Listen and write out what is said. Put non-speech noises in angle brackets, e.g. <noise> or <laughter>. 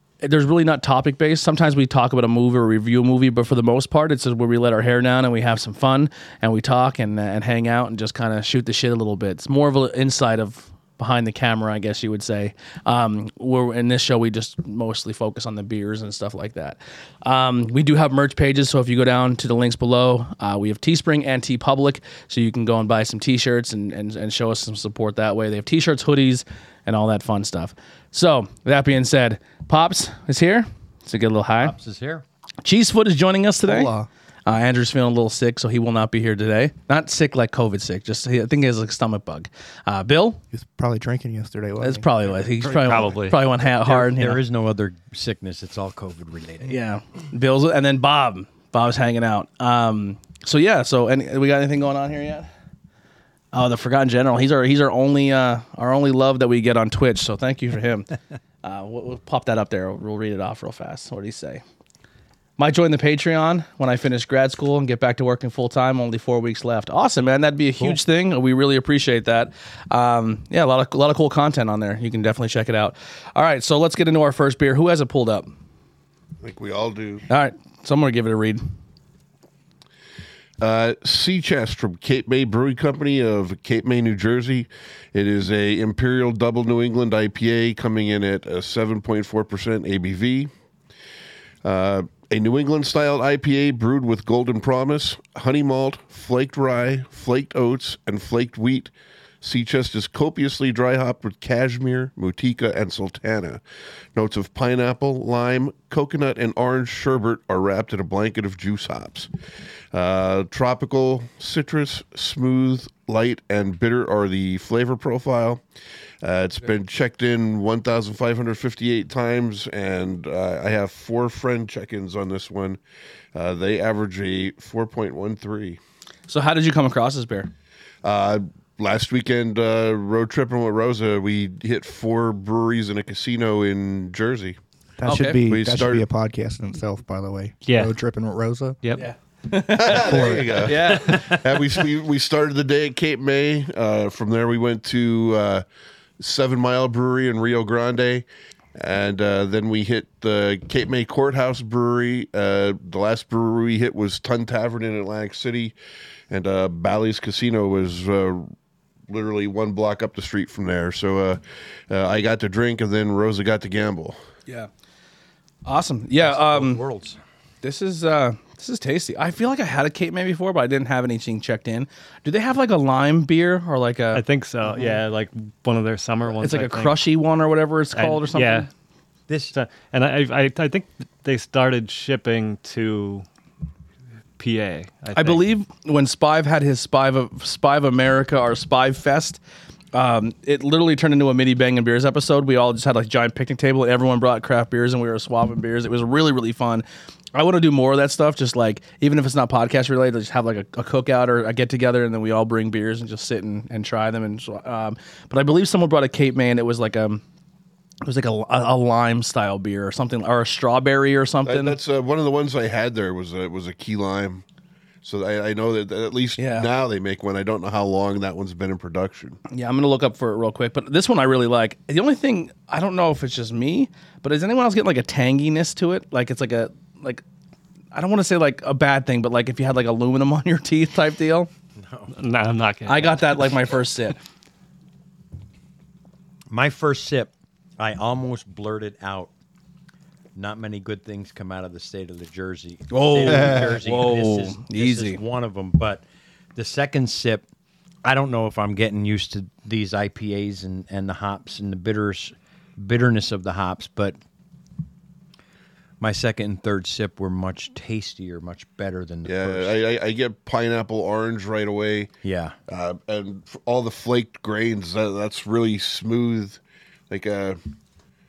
there's really not topic based. Sometimes we talk about a movie or review a movie, but for the most part, it's just where we let our hair down and we have uh, some fun and we talk and and hang out and just kind of shoot the shit a little bit. It's more of an insight of behind the camera, I guess you would say. Um, we're in this show, we just mostly focus on the beers and stuff like that. Um, we do have merch pages, so if you go down to the links below, uh, we have Teespring and TeePublic, so you can go and buy some T-shirts and, and and show us some support that way. They have T-shirts, hoodies, and all that fun stuff. So with that being said, Pops is here. It's a good little high. This is here. Cheesefoot is joining us today. Hola. Uh, Andrew's feeling a little sick, so he will not be here today. Not sick like COVID sick, just he, I think he has like stomach bug. Uh, Bill, He was probably drinking yesterday. Wasn't that's he? probably what he's probably Probably. probably went ha- hard. There yeah. is no other sickness. It's all COVID related. yeah, Bill's and then Bob. Bob's hanging out. Um, so yeah, so and we got anything going on here yet? Oh, the Forgotten General. He's our he's our only uh, our only love that we get on Twitch. So thank you for him. uh, we'll, we'll pop that up there. We'll read it off real fast. What did he say? Might join the Patreon when I finish grad school and get back to working full time. Only four weeks left. Awesome, man. That'd be a huge thing. We really appreciate that. Um, yeah, a lot of a lot of cool content on there. You can definitely check it out. All right, so let's get into our first beer. Who has it pulled up? Like we all do. All right, someone give it a read. Uh, sea chest from Cape May Brewing Company of Cape May, New Jersey. It is a Imperial Double New England IPA coming in at uh, a 7.4% ABV. Uh, a New England style IPA brewed with golden promise, honey malt, flaked rye, flaked oats, and flaked wheat. Sea chest is copiously dry hopped with cashmere, mutica, and sultana. Notes of pineapple, lime, coconut, and orange sherbet are wrapped in a blanket of juice hops. Uh, tropical, citrus, smooth, light, and bitter are the flavor profile. Uh, it's been checked in 1,558 times, and uh, I have four friend check ins on this one. Uh, they average a 4.13. So, how did you come across this beer? Uh, last weekend, uh, road tripping with Rosa, we hit four breweries and a casino in Jersey. That Okay. should be We that started- should be a podcast in itself, by the way. Yeah. Road tripping with Rosa. Yep. There you go. Yeah, <laughs> and we, we we started the day at Cape May. Uh, from there, we went to uh, Seven Mile Brewery in Rio Grande, and uh, then we hit the Cape May Courthouse Brewery. Uh, the last brewery we hit was Tun Tavern in Atlantic City, and uh, Bally's Casino was. Uh, Literally one block up the street from there, so uh, uh, I got to drink, and then Rosa got to gamble. yeah, awesome. Yeah, um, Worlds. this is uh, this is tasty. I feel like I had a Cape May before, but I didn't have anything checked in. Do they have like a lime beer or like a? I think so. Yeah, like one of their summer ones. Mm-hmm. it's like a a crushy one or whatever it's called or something. Yeah, This So- and I, I I think they started shipping to PA. I, I think. believe when Spive had his Spive of Spive America or Spive Fest, um, it literally turned into a mini Bang and Beers episode. We all just had like a giant picnic table and everyone brought craft beers and we were swapping beers. It was really really fun. I want to do more of that stuff. Just like even if it's not podcast related, just have like a, a cookout or a get together, and then we all bring beers and just sit and, and try them. And so, um, but I believe someone brought a Cape May and it was like um, it was like a, a lime style beer or something or a strawberry or That- something. that's uh, one of the ones I had there was a, was a key lime. So I, I know that, that at least Yeah. now they make one. I don't know how long that one's been in production. Yeah, I'm gonna look up for it real quick. But this one I really like. The only thing I don't know if it's just me, but is anyone else getting like a tanginess to it? Like it's like a like I don't want to say like a bad thing, but like if you had like aluminum <laughs> on your teeth type deal. No, I'm not kidding. I got that like my first sip. My first sip, I almost blurted out. Not many good things come out of the state of the Jersey. Whoa. state of New Jersey. Whoa. This is, this Easy. is one of them. But the second sip, I don't know if I'm getting used to these IPAs and, and the hops and the bitters, bitterness of the hops, but my second and third sip were much tastier, much better than the Yeah, first. I, I, I get pineapple orange right away. yeah. Uh, and f- all the flaked grains, that, that's really smooth. Like, uh,